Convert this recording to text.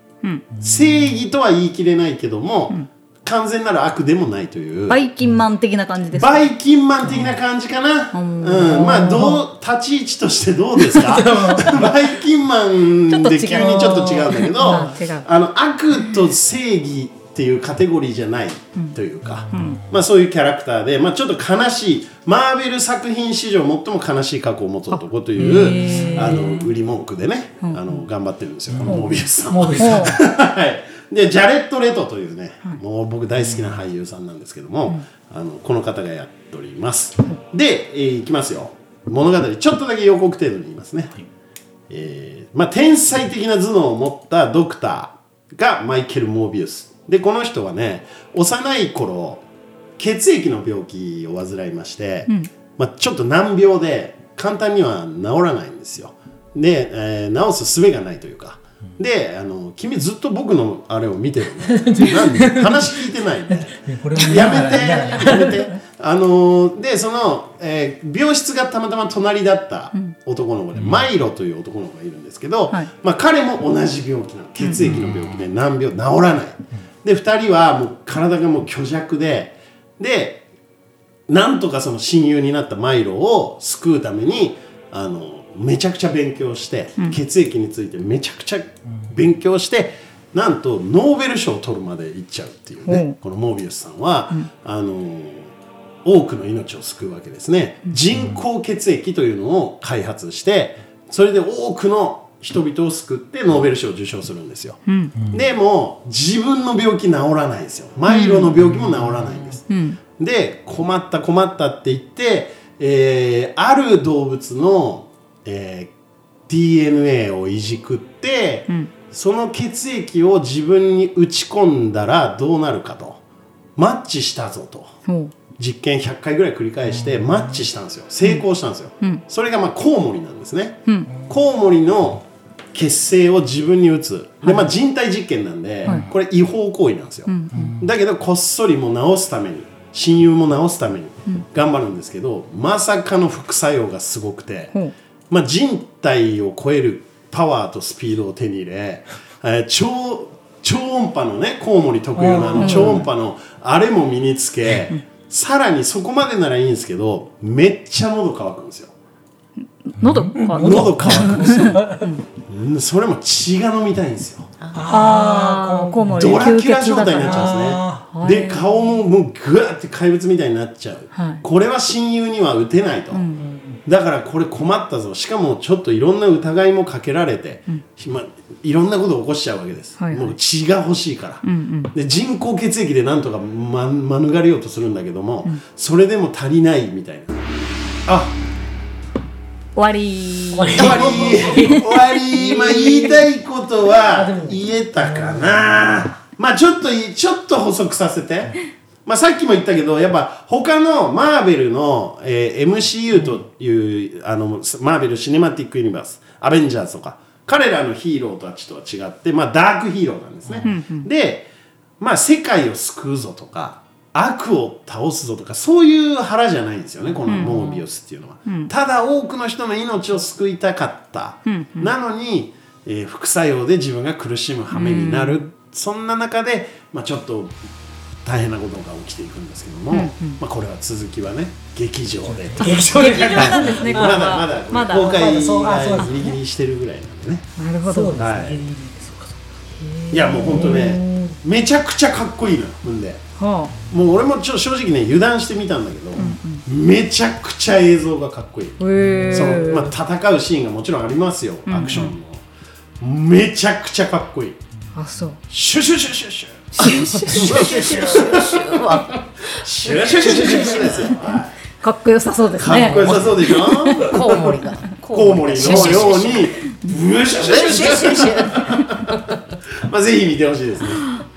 正義とは言い切れないけども、完全なる悪でもないというバイキンマン的な感じですか。バイキンマン的な感じかな、うんまあどう立ち位置としてどう ですかバイキンマンで急にちょっと違うんだけどあー違うあの悪と正義っていうカテゴリーじゃないというか、まあ、そういうキャラクターで、まあ、ちょっと悲しいマーベル作品史上最も悲しい過去を持つ男というあの売り文句でね、あの頑張ってるんですよこのモービウスさんはもうさはい、でジャレット・レトというね、もう僕大好きな俳優さんなんですけども、あのこの方がやっております、で、えーいきますよ物語ちょっとだけ予告程度に言いますね、えーまあ、天才的な頭脳を持ったドクターがマイケル・モービウスでこの人はね幼い頃血液の病気を患いまして、まあ、ちょっと難病で簡単には治らないんですよで、えー治す術がないというかであの君ずっと僕のあれを見てるのなんで話聞いてないんでこれもやめてやめてあのーでその、えー病室がたまたま隣だった男の子で、マイロという男の子がいるんですけど、はいまあ、彼も同じ病気なの血液の病気で難病治らない、で2人はもう体がもう虚弱ででなんとかその親友になったマイロを救うためにあのめちゃくちゃ勉強して、血液についてめちゃくちゃ勉強してなんとノーベル賞を取るまでいっちゃうっていうね、うんこのモービウスさんは、あの多くの命を救うわけですね人工血液というのを開発してそれで多くの人々を救ってノーベル賞を受賞するんですよ、でも自分の病気治らないんですよマイロの病気も治らないんです、うんで困った困ったって言って、えーある動物の、えー DNA をいじくって、んその血液を自分に打ち込んだらどうなるかとマッチしたぞとほ実験100回ぐらい繰り返してマッチしたんですよ成功したんですよ、うんそれがまあコウモリなんですね、ううんコウモリの血清を自分に打つで、まあ、人体実験なんで、これ違法行為なんですよ、うんだけどこっそりもう治すために親友も治すために頑張るんですけど、まさかの副作用がすごくて、ほうまあ、人体を超えるパワーとスピードを手に入れ、 えー超超音波のねコウモリ特有のあの超音波のあれも身につけ、さらにそこまでならいいんですけどめっちゃ喉乾くんですよ。喉か喉乾くんですようんそれも血が飲みたいんですよああコウモリドラキュラ吸状血だか態になっちらゃうんあーですねで顔ももうグワーって怪物みたいになっちゃう、はいこれは親友には打てないと、だからこれ困ったぞしかもちょっといろんな疑いもかけられて、まいろんなことを起こしちゃうわけです、はいはいもう血が欲しいから、うんで人工血液でなんとか、ま、免れようとするんだけども、それでも足りないみたいなあ終わり終わり終わりまあ言いたいことは言えたかなまあちょっといちょっと補足させてまあさっきも言ったけどやっぱ他のマーベルの、えー MCU というあのマーベル・シネマティック・ユニバースアベンジャーズとか彼らのヒーローたちとは違ってまあダークヒーローなんですね、でまあ世界を救うぞとか悪を倒すぞとかそういう腹じゃないんですよねこのモービウスっていうのは、ただ多くの人の命を救いたかった、なのに、えー副作用で自分が苦しむ羽目になる、そんな中で、まあ、ちょっと大変なことが起きていくんですけども、まあ、これは続きはね劇場で劇場で劇場なんですねこまれだはままだだ公開まだそうあそうはですギねリギリしてるぐらいなんでねなるほそうどですはねギいリギリそうかそうかいやもうほんとねめちゃくちゃかっこいいのよほんで。ほもう俺もちょ正直ね油断してみたんだけど、めちゃくちゃ映像がかっこいい、うへえそのまあ、戦うシーンがもちろんありますよアクションも、めちゃくちゃかっこいいあそうシュシュシュシュシュはシュシュシュシュシュシュですよはかっこよさそうでいすかっねこよさそうでしょコウモリがコウモリのようにブシュシュシュシュシュまあ、ぜひ見てほしいですね。